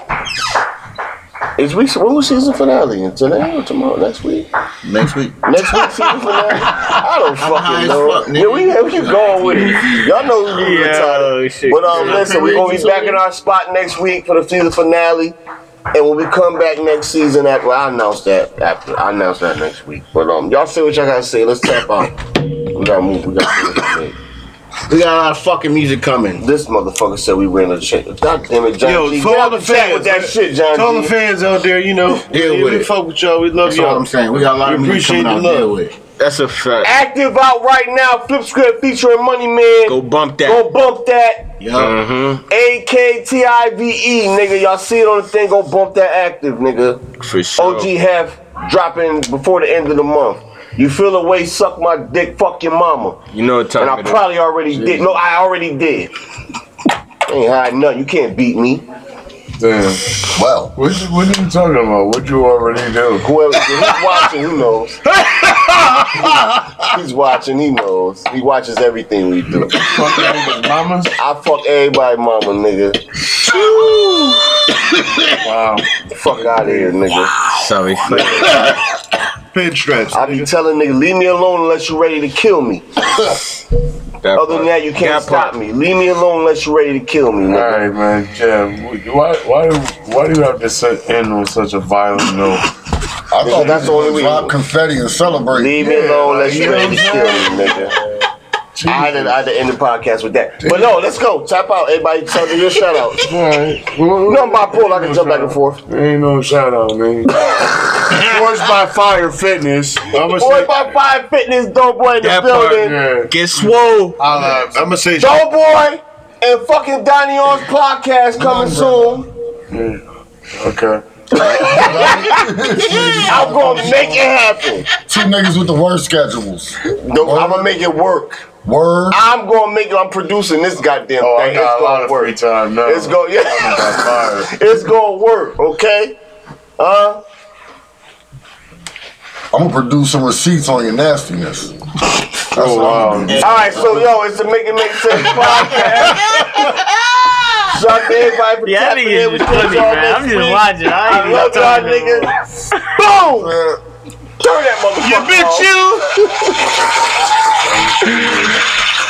Is we when was season finale? Today or tomorrow? Next week? Next week. Next week's season finale? I don't high fucking as know. fuck, nigga. oh, yeah, we, we keep going with it. Y'all know we be Yeah, retarded. shit. But um, listen, we're gonna be back in our spot next week for the season finale. And when we come back next season, after I announce that, after I announce that next week. But um, y'all say what y'all gotta say. Let's tap out. We gotta move. We gotta. see what we made. We got a lot of fucking music coming. This motherfucker said we were in a shit. God damn it, John. Yo, G. for Get all out the chat fans, with that shit, John. To all the G. fans out there, you know, Deal we, with we it. fuck with y'all. We love That's all y'all. I'm saying. We got a lot of We music appreciate coming the out to love. deal with. That's a fact. Active out right now. Flip script featuring Money Man. Go bump that. Go bump that. Yup. A K T I V E, nigga. Y'all see it on the thing. Go bump that active, nigga. For sure. OG have dropping before the end of the month. You feel the way? Suck my dick. Fuck your mama. You know what time And I it is. probably already did. No, I already did. Ain't hide nothing. You can't beat me. Damn. Well, What, you- what are you talking about? What you already do? Whoever he's watching, he knows. he's watching, he knows. He watches everything we do. Fuck niggas, mamas? I fuck everybody, mama, nigga. Wow. Fuck out of here, nigga. Sorry. Pin stretch. I be telling nigga, leave me alone unless you're ready to kill me. That Other than part. that, you can't That part. stop me. Leave me alone unless you're ready to kill me, All nigga. right, man. Jim, why, why, why do you have to set, end on such a violent note? I thought that's that's the only only way- drop confetti and celebrate. Leave me Yeah, alone like, unless you're you know ready to what kill me, nigga. I had, to, I had to end the podcast with that. But no, let's go. Tap out. Everybody, tell me your shout out. All right. Well, No, my pool, I can jump back and forth. Ain't no shout out, man. Forged by Fire Fitness. I'm gonna Boy say. by Five Fitness, dope boy in the That part, building. Yeah. Get swole. I'm gonna say Dope boy and fucking Donnie On's podcast coming soon. Okay. I'm gonna make it happen. Two niggas with the worst schedules. No, I'm gonna make it work. Word. I'm gonna make it. I'm producing this goddamn Oh, I thing. got It's a lot gonna of work. free time now. It's gonna yeah. By fire. It's gonna work. Okay. Uh, I'm gonna produce some receipts on your nastiness. That's Oh, what I'm wow. gonna all right, so yo, it's the Make It Make Sense podcast. Shout out to everybody for Yeah, that tapping in. nigga We just catch funny, y'all man. next I'm just week. watching. I ain't I even love y'all, talking. niggas. Boom. Turn that motherfucker. You bitch,